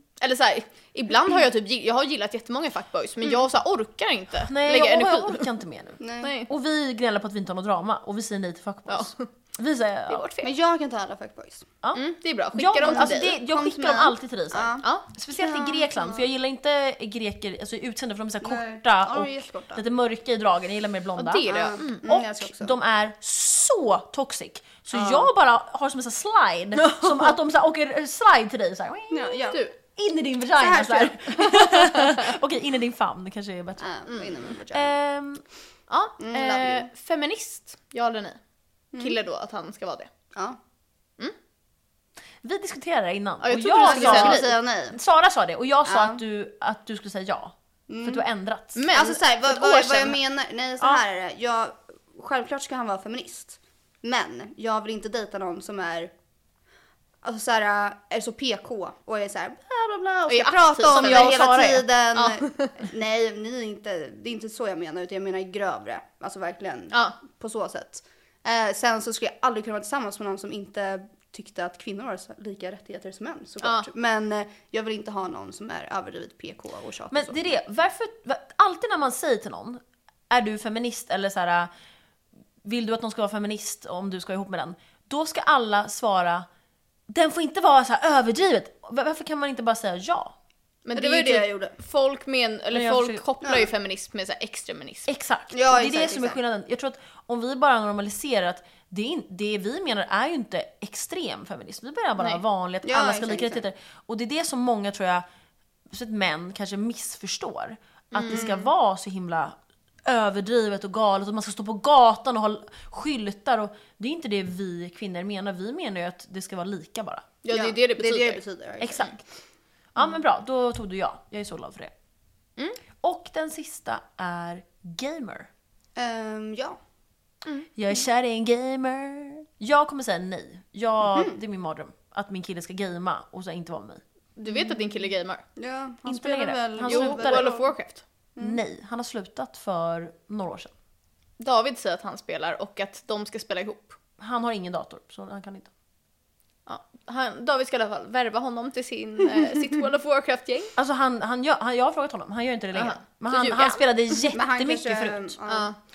Eller såhär, ibland har jag typ, gill- jag har gillat jättemånga fuckboys Mm. men jag så här, orkar inte Nej, lägga jag, energi. jag orkar inte mer nu. Nej. Nej. Och vi gnäller på att vi inte har något drama och vi säger nej till fuckboys. Ja. Vi säger Det är ja. vårt fel. Men jag kan ta alla fuckboys. Mm, det är bra, skicka Jag, dem till alltså, dig. det, jag Kom till skickar dem mig. alltid till dig. Så här. Ja. Ja. Speciellt i Grekland, för jag gillar inte greker alltså, i utseende för de är så här Nej. korta Ja, de är jättekorta. och lite mörka i dragen. Jag gillar mer blonda. Ja, det är det. Mm, mm, jag ska också. Och de är så toxic. Så jag bara har som en sån här slide, som att de så här åker slide till dig så här. Ja, ja. Du, In i din vagina här så här. Okej, in i din famn kanske är bättre. Ja, vad innan man får köra. Ehm, ja. Mm, love Mm. eh, feminist, ja eller nej? Kille då, att han ska vara det. Ja. vi diskuterade det här innan. Ja, jag och trodde du jag skulle Jag säga skulle nej. sa, säga nej. Sara sa det och jag sa Ja. att, du, att du skulle säga ja. För att du har ändrats. Men alltså såhär, för vad, ett år vad, vad jag sedan- menar, nej så Ja. här är det. Jag, självklart ska han vara feminist. Men jag vill inte dejta någon som är Alltså så här, är så PK och är så här bla bla bla och Är ska aktiv prata om som jag vi hela Sara är. tiden. Ja. Nej, ni är inte, det är inte så jag menar utan jag menar grövre. Alltså verkligen Ja. på så sätt. Eh, sen så skulle jag aldrig kunna vara tillsammans med någon som inte tyckte att kvinnor har så- lika rättigheter som män såklart. Ja. Men eh, jag vill inte ha någon som är överdrivet PK och tjat Men och så. det är det, varför, va- alltid när man säger till någon, är du feminist eller så här, vill du att någon ska vara feminist om du ska ihop med den? Då ska alla svara, den får inte vara så här överdrivet. Var- Varför kan man inte bara säga ja? Men det är var ju det typ- jag gjorde. Folk, men, eller Men jag folk försöker- kopplar ju feminism med så här extremism. Exakt, Ja, Och det är exakt, det som är exakt. skillnaden. Jag tror att om vi bara normaliserar att det, är in, det vi menar är ju inte extrem feminism, vi menar bara Nej. vanligt, Ja, alla ska ha exakt, lika exakt. rättigheter. Och det är det som många tror jag, så att män kanske missförstår. Att det ska Mm. vara så himla överdrivet och galet och man ska stå på gatan och ha l- skyltar och det är inte det vi kvinnor menar, vi menar ju att det ska vara lika bara. Ja, det är det det betyder. Det är det det betyder. Exakt. Ja Mm. men bra, då tog du ja. Jag är så glad för det. Och den sista är gamer. Ehm, ja. Jag är kär i en gamer. Jag kommer säga nej. Jag, Mhm. Det är min mardröm. Att min kille ska gamea och så inte vara med mig. Du vet att din kille gamer? ja, Mm. han Inte spelar längre. väl... Han jo, slutade. väl- World of Warcraft. Mm. Nej, han har slutat för några år sedan. David säger att han spelar och att de ska spela ihop. Han har ingen dator, så han kan inte. Ja. Han, David ska i alla fall värva honom till sin, eh, sitt World of Warcraft-gäng. Alltså han, han gör, han, jag har frågat honom, han gör inte det längre. Aha. Men Så han, ljuger han han. spelade Men han jättemycket kanske- förut. ja. Ja.